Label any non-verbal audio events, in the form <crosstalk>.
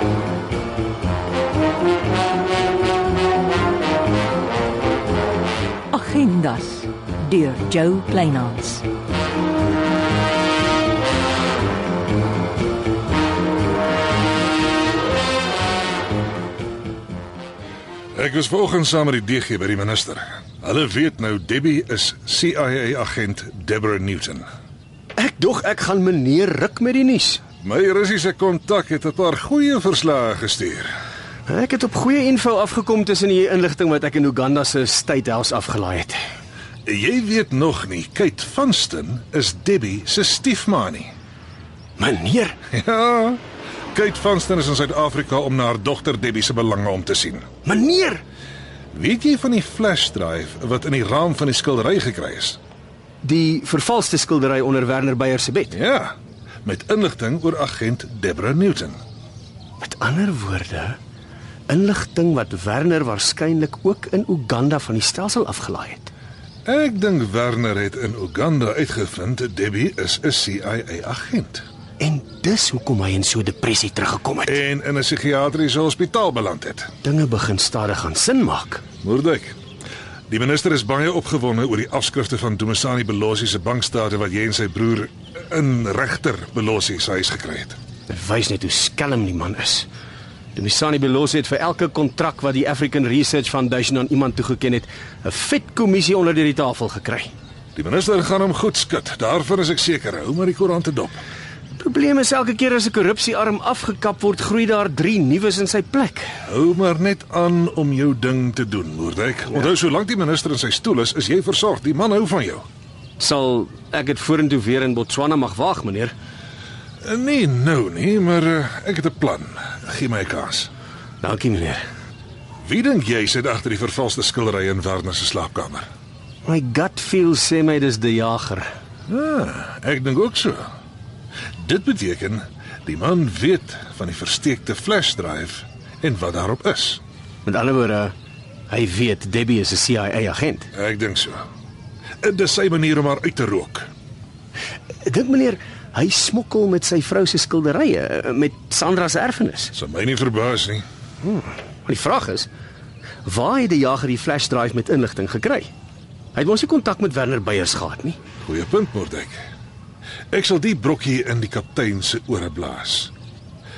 Agendas deur Jo Kleinhans. Ek was vanoggend saam met die DG by die minister. Hulle weet nou Debbie is CIA agent Deborah Newton. Ek dog ek gaan meneer ruk met die nuus. My Russiese kontak het 'n paar goeie verslae gestuur. Ek het op goeie info afgekom tussen die inligting wat ek in Uganda se State House afgelaai het. Jy weet nog nie, Kate Vanston is Debbie se stiefma nie. <laughs> Meneer, Ja. Kate Vanston is in Suid-Afrika om na haar dogter Debbie se belange om te sien. meneer, Weet jy van die flashdraai wat in die raam van die skildery gekry is? die vervalste skildery onder Werner Beyer se bed. Ja, met inligting oor agent Deborah Newton. Met ander woorde, inligting wat Werner waarskynlik ook in Uganda van die stelsel afgelaai het. Ek dink Werner het in Uganda uitgevind Debbie is 'n CIA agent En dis hoekom hy in so depressie teruggekom het. en in 'n psigiatriese hospitaal beland het. Dinge begin stadig aan sin maak. Moerdijk. Die minister is baie opgewonde oor die afskrifte van Dumisani Belosi se bankstate wat jy en sy broer in regter Belosi se huis gekry het. Dit wys net hoe skelm die man is. Dumisani Belosi het vir elke kontrak wat die African Research Foundation aan iemand toegeken het, 'n vet kommissie onder deur die tafel gekry. Die minister gaan hom goed skud. Daarvan is ek seker. Hou maar die koerante dop. Probleem is elke keer as 'n korrupsiearm afgekap word, groei daar 3 nuus in sy plek. Hou maar net aan om jou ding te doen, Moerdijk. Onthou solank die minister in sy stoel is, is jy versorg. Die man hou van jou. Sal ek dit vorentoe weer in Botswana mag waag, meneer? Nee, nou nie, maar eh, ek het 'n plan. Gee my 'n kans. Dankie, meneer. Wie dink jy sit agter die vervalste skildery in Werner se slaapkamer? My gut feel sê my dis die jager. Ah, ek dink ook so. Dit beteken die man weet van die versteekte flash drive en wat daarop is. Met ander woorde, hy weet Debbie is 'n CIA agent. Ek dink so. Eh, Dis sy manier om haar uit te rook. Dink meneer, hy smokkel met sy vrou se skilderye met Sandra se erfenis. Sal my nie verbaas nie. Maar die vraag is, waar het die jager die flash drive met inligting gekry? Hy het mos nie kontak met Werner Beyers gehad nie. Goeie punt, Mordek. Ek sal die brokkie in die kaptein se ore blaas.